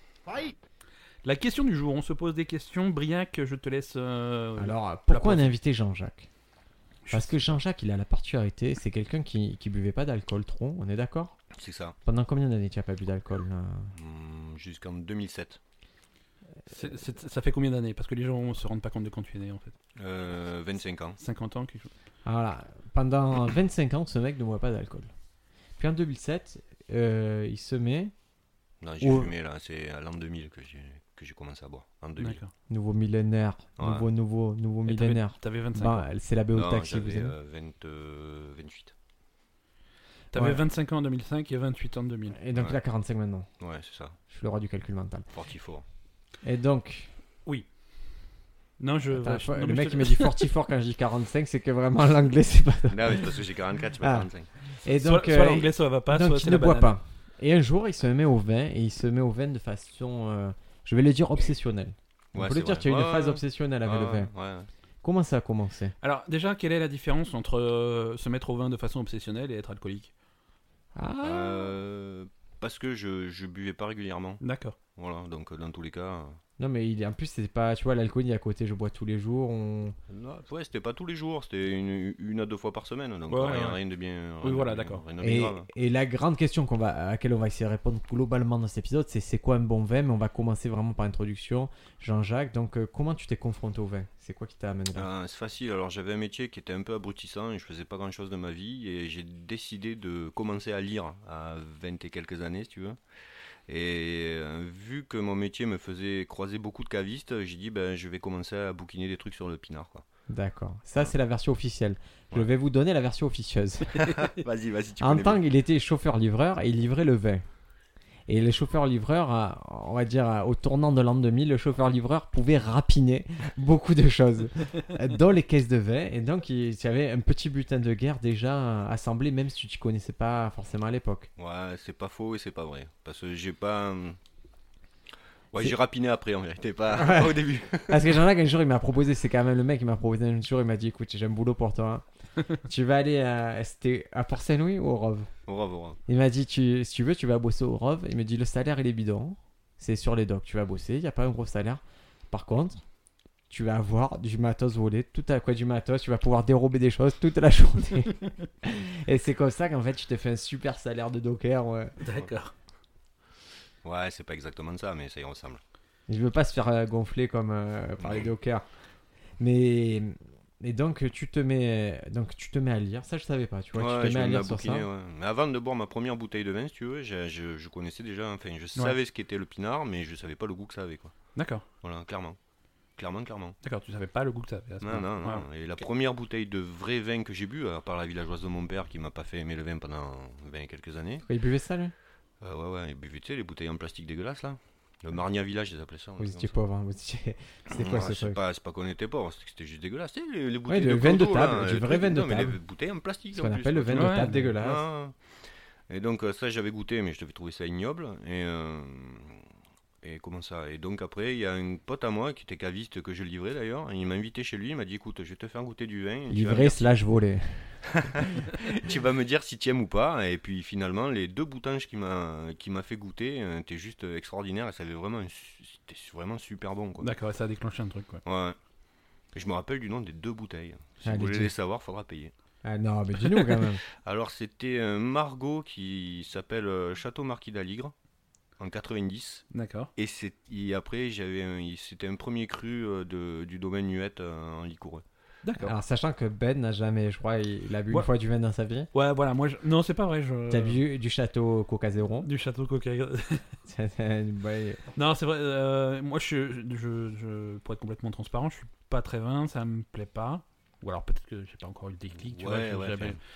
La question du jour, on se pose des questions. Briac, je te laisse. euh, Alors, pourquoi on pause. a invité Jean-Jacques Je Parce que Jean-Jacques, il a la particularité, c'est quelqu'un qui, qui buvait pas d'alcool trop, on est d'accord C'est ça. Pendant combien d'années tu n'as pas bu d'alcool euh là Hmm, Jusqu'en 2007. c'est- c'est- ça fait combien d'années Parce que les gens se rendent pas compte de quand tu es né en fait. Euh, 25 ans. 50 ans, quelque chose. Ah, Voilà, pendant 25 ans, ce mec ne boit pas d'alcool. Puis en 2007, euh, il se met, Non, j'ai Ouais. fumé là, c'est à l'an 2000 que j'ai que j'ai commencé à boire. En 2000. D'accord. nouveau millénaire, Ouais. nouveau, nouveau, nouveau Et t'avais- millénaire. T'avais 25 ans. Bah, c'est la Non, Béotax si j'avais, vous aimez. euh, 20, euh, 28. T'avais ouais. 25 ans en 2005 et 28 ans en 2000. Et donc ouais. il a 45 maintenant, Ouais, c'est ça. je suis le roi du calcul mental. Fortifort. Et donc, Non, je. Attends, je- non, le mais je mec te- il me dit fort quand je dis 45, c'est que vraiment l'anglais c'est pas. non, mais Ah c'est parce que j'ai 44, j'ai pas Ah. 45. Et Soit- donc, soit, euh, l'anglais, soit va pas, donc, soit il c'est la ne boit banane. pas. Et un jour il se met au vin et il se met au vin de façon, euh, je vais le dire obsessionnelle. On Ouais, peut c'est le dire vrai. qu'il y a eu Ouais, une phase ouais. obsessionnelle avec le Ouais, vin. ouais, ouais. Comment ça a commencé Alors, déjà, quelle est la différence entre euh, se mettre au vin de façon obsessionnelle et être alcoolique Ah, Euh, parce que je, je buvais pas régulièrement. D'accord. Voilà, donc euh, dans tous les cas. non mais il est en plus c'est pas, tu vois l'alcool il est à côté, je bois tous les jours. on- euh, non, ouais, c'était pas tous les jours, c'était une, une à deux fois par semaine. Donc Ouais, rien, ouais. rien de bien. Oui, rien voilà, de bien- d'accord. Ah. Rien de bien Et, grave. et la grande question qu'on va, à laquelle on va essayer de répondre globalement dans cet épisode, c'est c'est quoi un bon vin Mais on va commencer vraiment par introduction. Jean-Jacques, donc euh, comment tu t'es confronté au vin C'est quoi qui t'a amené là Euh, c'est facile, alors j'avais un métier qui était un peu abrutissant et je faisais pas grand chose de ma vie et j'ai décidé de commencer à lire à 20 et quelques années si tu veux. Et euh, vu que mon métier me faisait croiser beaucoup de cavistes, j'ai dit ben, je vais commencer à bouquiner des trucs sur le pinard. quoi. D'accord. Ça, c'est la version officielle. Je Ouais. vais vous donner la version officieuse. Vas-y, vas-y, tu en connais tant mieux. qu'il était chauffeur-livreur et il livrait le vin. Et les chauffeurs-livreurs, à- on va dire, à- au tournant de l'an 2000, le chauffeur-livreur pouvait rapiner beaucoup de choses, euh, dont les caisses de vin. Et donc, il y avait un petit butin de guerre déjà euh, assemblé, même si tu t'y connaissais pas forcément à l'époque. Ouais, c'est pas faux et c'est pas vrai. Parce que j'ai pas. euh, Ouais, C'est- j'ai rapiné après en vérité, pas, Ouais. pas au début. Parce que Jean-Jacques, un jour, il m'a proposé, c'est quand même le mec, il m'a proposé un jour, il m'a dit, écoute, j'ai un boulot pour toi. hein. tu vas aller à, c'était à Port-Saint-Louis ou au Rove Au revoir, au revoir. Il m'a dit, tu, si tu veux, tu vas bosser au ROV. Il me dit, le salaire, il est bidon. C'est sur les docks. Tu vas bosser, il n'y a pas un gros salaire. Par contre, tu vas avoir du matos volé, tout à quoi du matos. Tu vas pouvoir dérober des choses toute la journée. Et c'est comme ça qu'en fait, tu t'es fait un super salaire de docker. ouais. D'accord. Ouais, c'est pas exactement ça, mais ça y ressemble. Je veux pas se faire euh, gonfler comme euh, par les dockers. Mais. Et donc tu te mets donc tu te mets à lire ça je savais pas tu vois Ouais, tu te je mets à me mets à lire sur ça bouquiner, ouais. Mais avant de boire ma première bouteille de vin, si tu veux, je, je- je connaissais déjà, enfin, je savais ce qu'était le pinard, mais je savais pas le goût que ça avait, quoi. D'accord. Voilà, clairement. Clairement, clairement. D'accord, tu savais pas le goût que ça avait. à ce Non, moment-là. non, non. Et la première bouteille de vrai vin que j'ai bu, à part la villageoise de mon père qui m'a pas fait aimer le vin pendant 20 et quelques années, il buvait ça lui euh, ouais, ouais, il buvait, tu sais, les bouteilles en plastique dégueulasses, là. Le Marnia Village, ils appelaient ça. on vous dit comme étiez ça. pauvre hein, vous étiez c'était Ouais, quoi ce Ah, c'est truc pas, c'est pas qu'on était pauvre, c'était juste dégueulasse. Tu sais, les, les bouteilles le de vin de Clodo, là, table, du les vrai trucs- vin de non, mais les table. bouteilles en plastique. ce en qu'on plus, appelle le quoi. vin de Ouais. table dégueulasse Ah. Et donc euh, ça j'avais goûté mais je devais trouver ça ignoble. Et, euh, et comment ça Et donc après il y a un pote à moi qui était caviste que je livrais d'ailleurs. et Il m'a invité chez lui, il m'a dit écoute je vais te faire goûter du vin. et tu vas me Livré slash volé. tu vas me dire si tu aimes ou pas. Et puis finalement, les deux boutanges qui m'a qui m'a fait goûter euh, étaient juste extraordinaires et ça avait vraiment un su- c'était vraiment super bon quoi. D'accord, et ça a déclenché un truc, quoi. Ouais. Et je me rappelle du nom des deux bouteilles. Si vous Ah, les voulez deux. les savoir, faudra payer. Ah non, mais dis-nous quand même. Alors c'était un Margot qui s'appelle euh, Château Marquis d'Aligre en 90. D'accord. Et, c'est- et après, j'avais un- il- c'était un premier cru euh, de, du domaine Nuette euh, en Licoureux. D'accord. Alors, sachant que Ben n'a jamais, je crois, il, il a bu Ouais. Euh. une fois du vin dans sa vie. Ouais, voilà, moi, je- non, c'est pas vrai. Je... T'as bu du château Cocazéron. du château coca Ouais. non, c'est vrai. euh, moi, je, je, je- pour être complètement transparent, je suis pas très vin, ça me plaît pas. Ou alors peut-être que j'ai pas encore eu le déclic, tu Ouais, vois. ouais, je- j'avais- enfin.